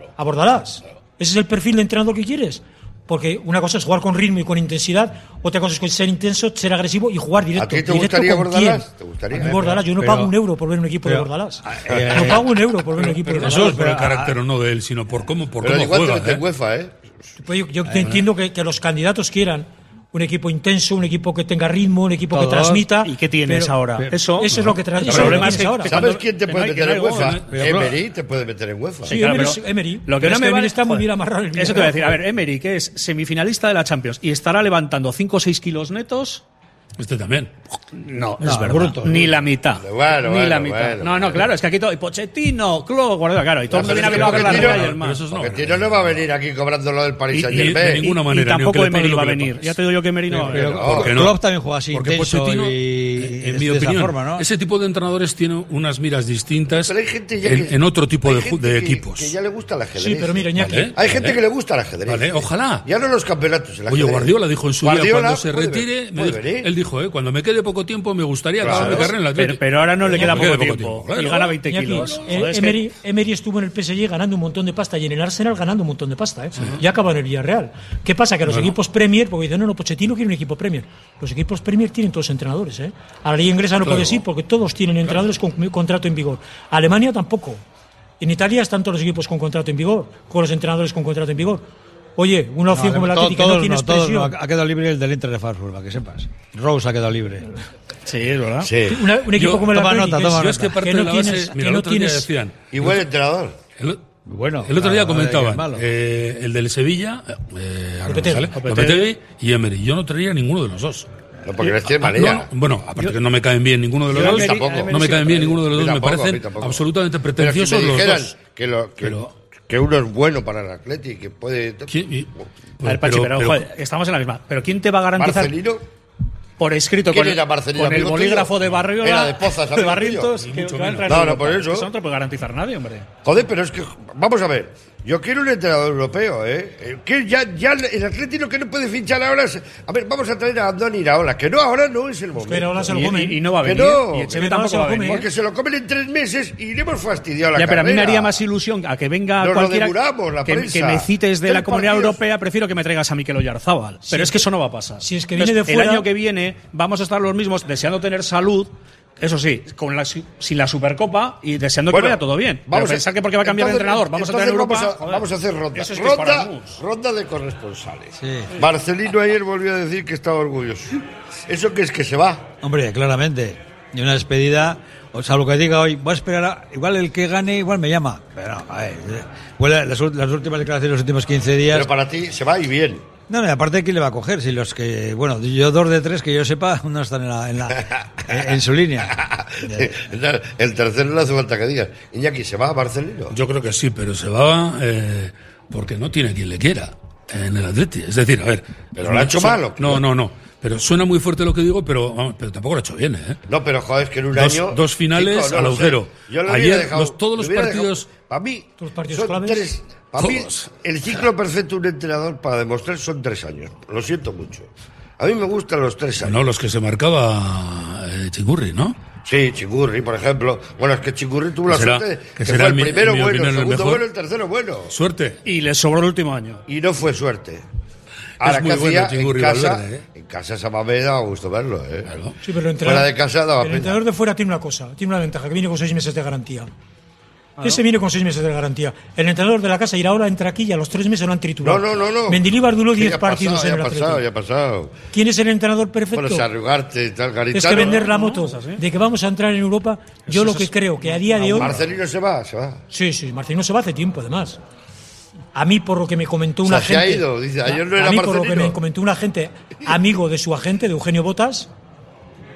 ¿Abordarás? ¿Ese es el perfil de entrenador que quieres? Porque una cosa es jugar con ritmo y con intensidad, otra cosa es ser intenso, ser agresivo y jugar directo. ¿A ti te ¿Directo gustaría con Bordalás? quién? ¿Te gustaría? A mí Bordalás, yo no Pero- pago un euro por ver un equipo de pero- Bordalás. No pago un euro por ver un equipo de eh, Pero no Bordalás. solo por el carácter o no de él, sino por cómo, por Pero al cómo igual juega. te mete ¿eh? UEFA, ¿eh? Pues yo yo te entiendo que, que los candidatos quieran un equipo intenso, un equipo que tenga ritmo, un equipo que Todos. transmita. ¿Y qué tienes pero- ahora? Pero- Eso- Eso, es lo que tra- El eso es lo problema que es tienes ahora. que ¿Sabes cuando- quién te que puede no hay- meter que no en hay gol, UEFA? ¿no? Pero- Emery te puede meter en UEFA. Sí, Claro, Emery, pero Emery. Lo que Es no me Emery vale- está muy joder. bien amarrado en el Eso te voy a decir. A Villarreal. ver, Emery, que es semifinalista de la Champions y estará levantando 5 o 6 kilos netos. Este también. No, es verdad. bruto. Ni la mitad. Bueno, ni bueno, la mitad. bueno, no, no, bueno. claro, es que aquí todo. y Pochettino, Klopp, Guardiola, claro. Y todo el mundo viene a Pero Bilbao a es ver que las Pochettino- medallas, Pero hermano. eso es no. Porque Tino no va a venir aquí cobrando lo del Paris Y- y Saint de Germain. ninguna Y- manera, ni Y tampoco aunque le Emery paguen va a lo que eh, le venir. paguen. Ya te digo yo que Emery no va a venir. Pero no, porque no. Klopp también juega así, Porque intenso Pochettino, y en es mi de esa opinión, forma, ¿no? ese tipo de entrenadores tiene unas miras distintas Pero hay gente ya en, que- en otro tipo hay de, ju- gente de que- equipos. Que ya le gusta el ajedrez. Sí, pero mira, Iñaki, Vale. Hay gente Vale. que le gusta el ajedrez. Vale, ojalá. Ya no los campeonatos. el Oye, ajedrez. Guardiola dijo en su día, Guardiola cuando se puede retire, ver- me puede dijo- venir. él dijo, eh, cuando me quede poco tiempo me gustaría Claro. acabar mi carrera en la Pero, pero ahora no le No, queda me poco queda poco tiempo. tiempo, Y claro. gana 20 Iñaki, kilos. eh, Joder, es que- Emery, Emery estuvo en el PSG ganando un montón de pasta y en el Arsenal ganando un montón de pasta. ¿eh? Y acaba en el Villarreal. ¿Qué pasa? Que los equipos Premier, porque dicen, no, no, Pochettino quiere un equipo Premier. Los equipos Premier tienen todos entrenadores. ¿eh? A la liga inglesa no Claro. puedes ir porque todos tienen entrenadores con contrato en vigor. Alemania tampoco. En Italia están todos los equipos con contrato en vigor, con los entrenadores con contrato en vigor. Oye, una opción como la to- Atleti que no todos tiene no, todos no. expresión. Ha quedado libre el del Inter de Frankfurt, para que sepas. Rose ha quedado libre. Sí, es verdad. Sí. Una- un equipo Yo- como el toma Atleti, nota, que toma es- Yo es que nota. parte que de no la base, tienes, mira, que el no otro día tienes- decían, Y buen entrenador. el- Bueno, El otro día claro, que es comentaban malo. eh, el del Sevilla, eh, ahora no Lopetegui. sale, Lopetegui y Emery. Yo no traería ninguno de los dos. No, porque les tiene Ah, manía. no, no, bueno, aparte que no me caen bien ninguno de los Yo a dos. mí tampoco. No me caen bien ninguno de los A mí dos. Me tampoco, a parecen mí tampoco. absolutamente Pero si pretenciosos me los dijeran dos. Que, lo- que, Pero- que uno es bueno para el Atleti, que puede. ¿Qué? Y- A ver, Pachi, pero, pero- joder, estamos en la misma. Pero ¿quién te va a garantizar Marcelino. por escrito ¿Quién con, el- era Marcelino, con el amigo bolígrafo tuyo? de Barriola, Era de Pozas, amigo Barrientos, tuyo. que- mucho que va a menos. entrar No, en no, Europa? por eso. Eso no te lo puede garantizar nadie, hombre. Joder, pero es que. Vamos a ver. Yo quiero un entrenador europeo, ¿eh? Eh, Que ya, ya el Atleti lo que no puede finchar ahora es. A ver, vamos a traer a Andón Iraola, que no, ahora no es el momento. Pero ahora se lo Y- comen. Y, y no va a Que venir. no, y que Echeve no se tampoco lo va a come, venir. ¿eh? Porque se lo comen en tres meses y le hemos fastidiado la Ya, pero a carrera. mí me haría más ilusión a que venga Nos lo cualquiera devoramos, la que, prensa. que me cites de Tres la Comunidad partidos. Europea, prefiero que me traigas a Mikel Oyarzábal. Pero es que eso no va a pasar. si es que viene de El fuera- año que viene vamos a estar los mismos deseando tener salud, eso sí, con la, su- sin la Supercopa y deseando Bueno, que vaya todo bien. Vamos vamos pero a- pensar que porque va a cambiar entonces- de entrenador, vamos a tener entonces Europa. Vamos a, joder, vamos a hacer ronda. eso es que es para ronda, mus. ronda de corresponsales. Sí. Marcelino ayer volvió a decir que estaba orgulloso. ¿Eso que es que se va? Hombre, claramente. Y una despedida, o sea, lo que diga hoy, voy a esperar, a- igual el que gane, igual me llama. Pero, a ver, eh, huele a las, ul- las últimas declaraciones, los últimos 15 días. Pero para ti se va y bien. No, no, y aparte, ¿quién le va a coger? Si los que, bueno, yo dos de tres que yo sepa, no están en, la- en, la- en- en su línea. El tercero no hace falta que digas. Iñaki, ¿se va a Marcelino? Yo creo que sí, pero se va eh, porque no tiene quien le quiera en el Atleti. Es decir, a ver. Pero lo ha hecho su- mal, ¿o qué? No, no, no. Pero suena muy fuerte lo que digo, pero, vamos, pero tampoco lo ha hecho bien, ¿eh? No, pero joder, es que en un Dos- año. dos finales no al lo sé. agujero. Yo lo Ayer hubiera dejado- los- todos lo los hubiera partidos- dejado- para mí. Todos los partidos son claves. tres- para mí, Todos. el ciclo perfecto de un entrenador para demostrar son tres años. Lo siento mucho. A mí me gustan los tres años. No, los que se marcaba eh, Chigurri, ¿no? Sí, Chigurri, por ejemplo. Bueno, es que Chigurri tuvo la Será- suerte que que será fue el mi- primero mi bueno, el opinión el segundo mejor. bueno, el tercero bueno. Suerte. Y le sobró el último año. Y no fue suerte. Ahora muy que bueno hacía en Chigurri casa, Valverde, ¿eh? en casa Samamé daba gusto verlo, ¿eh? Sí, pero el Fuera entrenador, de casa daba el pena. entrenador de fuera tiene una cosa, tiene una ventaja, que viene con seis meses de garantía. Ese viene con seis meses de garantía. El entrenador de la casa irá ahora, entra aquí y a los tres meses lo han triturado. No, no, no, no. Mendilibar duró Que ya diez ha pasado, partidos Ya en el ha Atlético. pasado, ya ha pasado. ¿Quién es el entrenador perfecto? Bueno, se arrugarte, tal, Garitano. es que vender la moto Cosas, ¿eh? de que vamos a entrar en Europa, yo lo que creo que a Ah, día de hoy. Marcelino se va, se va. Sí, sí, Marcelino se va hace tiempo, además. A mí, por lo que me comentó O una sea, se ha gente. ido, dice, a- ayer no a era mí, por lo que Marcelino. me comentó un agente, amigo de su agente, de Eugenio Botas,